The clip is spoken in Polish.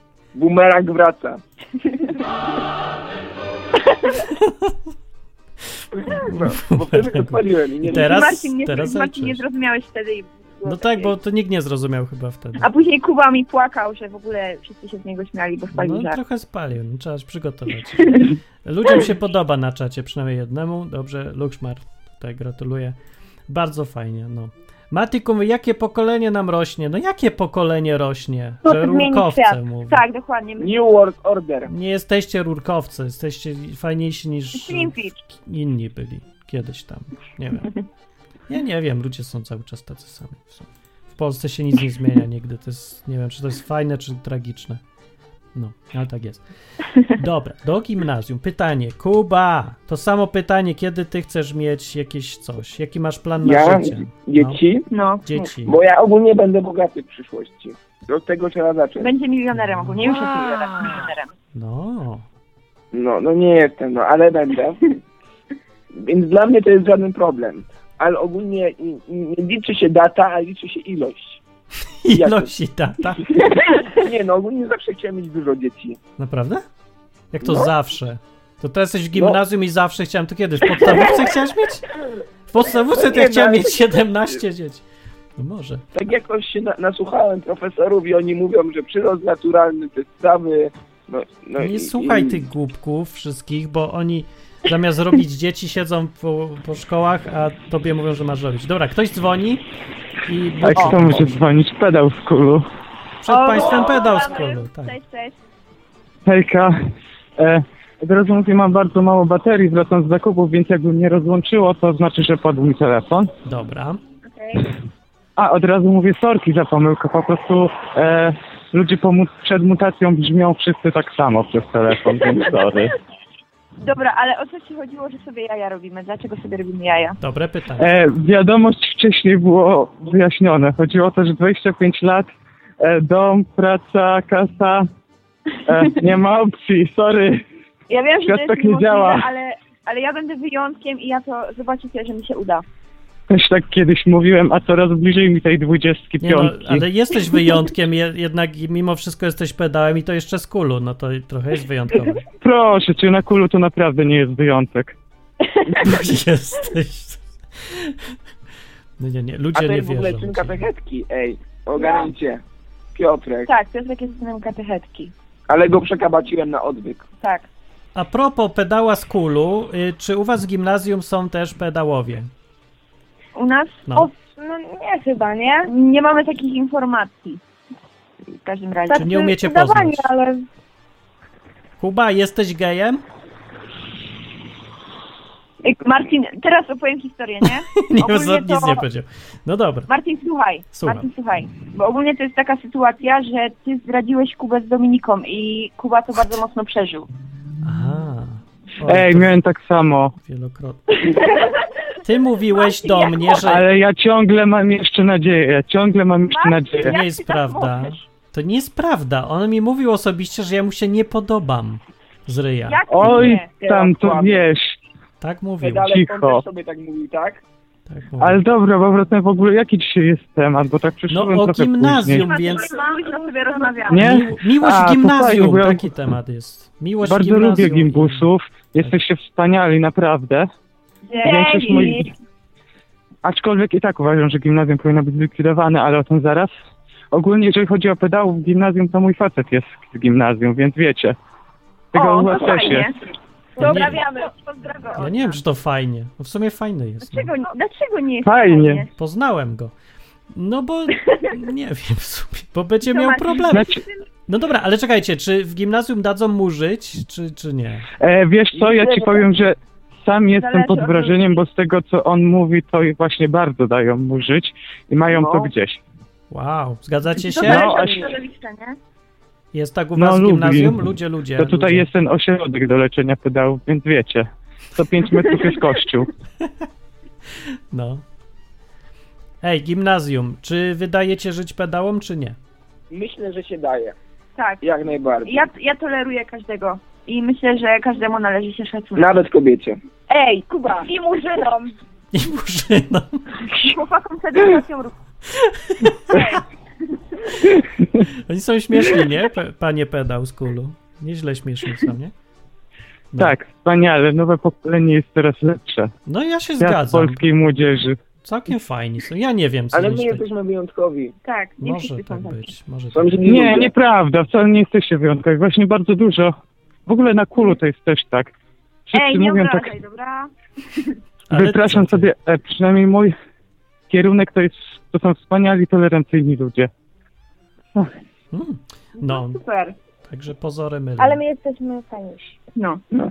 Bumerang wraca. No, bo wtedy go spaliłem i nie I teraz- Marcin, nie, teraz Marcin nie zacząłeś. zrozumiałeś wtedy. i było No tak, takie- bo to nikt nie zrozumiał chyba wtedy. A później Kuba mi płakał, że w ogóle wszyscy się z niego śmiali, bo spalił No żart. trochę spalił, no, trzeba się przygotować. Ludziom się podoba na czacie, przynajmniej jednemu. Dobrze, Luxmar, tutaj gratuluję. Bardzo fajnie, no. Matiku, jakie pokolenie nam rośnie? No jakie pokolenie rośnie? To Że zmieni rurkowce świat. mówi. Tak, dokładnie. My New World Order. Nie jesteście rurkowcy, jesteście fajniejsi niż Twin Peaks. inni byli kiedyś tam. Nie wiem. Ja nie wiem, ludzie są cały czas tacy sami. W sumie. W Polsce się nic nie zmienia nigdy. To jest, nie wiem, czy to jest fajne, czy tragiczne. No, ale tak jest. Dobra, do gimnazjum. Pytanie. Kuba, to samo pytanie, kiedy ty chcesz mieć jakieś coś? Jaki masz plan na Ja? życie? No, Dzieci? No, dzieci. Bo ja ogólnie będę bogaty w przyszłości. Od tego trzeba zacząć. będzie milionerem ogólnie, już jest milionerem. milionerem. No, No, no nie jestem, no ale będę. Więc dla mnie to jest żaden problem. Ale ogólnie n- n- nie liczy się data, a liczy się ilość. ilość i data. Nie no, ogólnie zawsze chciałem mieć dużo dzieci. Naprawdę? Jak to No. zawsze? To teraz jesteś w gimnazjum i zawsze chciałem. To kiedy? W podstawówce chciałeś mieć? W podstawówce to ja Nie, chciałem no. mieć 17 dzieci. No może. Tak jakoś się na, nasłuchałem profesorów i oni mówią, że przyrost naturalny, podstawy... No, no i- Nie słuchaj i- tych głupków wszystkich, bo oni zamiast robić dzieci siedzą po, po szkołach, a tobie mówią, że masz robić. Dobra, ktoś dzwoni i bo, Tak, to muszę dzwonić, pedał w kulu. przed państwem pedał z Dobra, kolu. Tak. Cześć, cześć. Hejka. E, drodzy mówię, mam bardzo mało baterii, wracam z zakupów, więc jakby mnie rozłączyło, to znaczy, że padł mi telefon. Dobra. A, od razu mówię sorki za pomyłkę, po prostu e, ludzie po mu- przed mutacją brzmią wszyscy tak samo przez telefon, więc sorry. Dobra, ale o co ci chodziło, że sobie jaja robimy? Dlaczego sobie robimy jaja? Dobre pytanie. E, wiadomość wcześniej było wyjaśnione. Chodziło o to, że 25 lat, e, dom, praca, kasa, e, nie ma opcji, sorry. Ja wiem, że Świat to jest tak nie niemożliwe, działa. Ale, ale ja będę wyjątkiem i ja to zobaczycie, że mi się uda. Też tak kiedyś mówiłem, a coraz bliżej mi tej Nie no, 25. ale jesteś wyjątkiem, je, jednak mimo wszystko jesteś pedałem i to jeszcze z kulu, no to trochę jest wyjątkowe. Proszę cię, na kulu to naprawdę nie jest wyjątek. Jesteś. No nie, nie, A ludzie to nie jest w ogóle wierzą. czynka pechetki, ej. Ogarnijcie. Piotrek. Tak, to jest takie synem katechetki. Ale go przekabaciłem na odwyk. Tak. A propos pedała z kulu, y, czy u was w gimnazjum są też pedałowie? U nas No. o, No nie chyba, nie? nie mamy takich informacji. W każdym razie. Czy Znaczy, nie umiecie Zdawanie, poznać? ale Kuba, jesteś gejem? Ej, Marcin, teraz opowiem historię, nie? Nie, Ogólnie za- nic to- nie powiedział. No dobra. Marcin, słuchaj. Słucham. Marcin, słuchaj. Bo ogólnie to jest taka sytuacja, że ty zdradziłeś Kubę z Dominiką i Kuba to bardzo mocno przeżył. Aha. Oj, Ej, to miałem tak samo, Wielokrotnie. Ty mówiłeś do mnie, że ale ja ciągle mam jeszcze nadzieję, ja ciągle mam jeszcze to nadzieję. nie tak jest prawda. To nie jest prawda. On mi mówił osobiście, że ja mu się nie podobam z ryja. Jak Oj, nie? tam to wiesz, Tak mówił. Pedale Cicho. on też sobie tak mówił, tak? Tak mówił. ale dobra, powrotne w ogóle, jaki dzisiaj jest temat, bo tak No przyszedłem o trochę gimnazjum, Masz, więc Późno sobie rozmawiamy. później. Nie? Mił- miłość A, w gimnazjum, to fajnie, bo ja- taki temat jest. Miłość w Bardzo gimnazjum. lubię gimbusów, jesteście wspaniali, naprawdę. Większość moich... Aczkolwiek i tak uważam, że gimnazjum powinno być zlikwidowane, ale o tym zaraz. Ogólnie, jeżeli chodzi o pedałów w gimnazjum, to mój facet jest z gimnazjum, więc wiecie. Tego O, no u was też fajnie. jest. Pozdrawiamy. Ja nie wiem, czy to fajnie. No w sumie fajne jest. No. Dlaczego, dlaczego nie jest Fajnie. fajnie? Poznałem go. No bo nie wiem w sumie, bo będzie To miał Maciej. problemy. Znaczy, No dobra, ale czekajcie, czy w gimnazjum dadzą mu żyć, czy, czy nie? e, wiesz co, ja ci powiem, że sam jestem tak. Zależy pod od wrażeniem, bo z tego, co on mówi, to i właśnie bardzo dają mu żyć i mają No. to gdzieś. Wow, zgadzacie się? No, No, a- Jest tak u No, was w lubi. gimnazjum? Ludzie, ludzie. To tutaj ludzie. jest ten ośrodek do leczenia pedałów, więc wiecie. 105 metrów jest kościół. No. Ej, gimnazjum, czy wydajecie żyć pedałom, czy nie? Myślę, że się daje. tak. Jak najbardziej. Ja, ja toleruję każdego. I myślę, że każdemu należy się szacunek. Nawet kobiecie. Ej, Kuba! I murzynom. Nie muszę, no. Chłopakom z edukacją rób. Oni są śmieszni, nie? Pe- panie pedał z kulu. Nieźle śmieszni są, nie? No. Tak, wspaniale, nowe pokolenie jest coraz lepsze. No ja się Ja z zgadzam. polskiej młodzieży. Całkiem fajni są. Ja nie wiem, co Ale oni my tutaj- jesteśmy wyjątkowi. Tak, nie Może wszyscy tak są tacy. być, może tak Są być. źli Nie, ludzie. nieprawda, wcale nie jesteście wyjątkowi. Właśnie bardzo dużo. W ogóle na kulu to jest też tak. Wszyscy Ej, nie mówią tak, obrażaj, dobra? Ale tak, wypraszam co ty? sobie, e, przynajmniej mój kierunek to jest, to są wspaniali, tolerancyjni ludzie. Mm. No, Super. hmm. także pozory mylą. Ale my jesteśmy fajniejsi. No.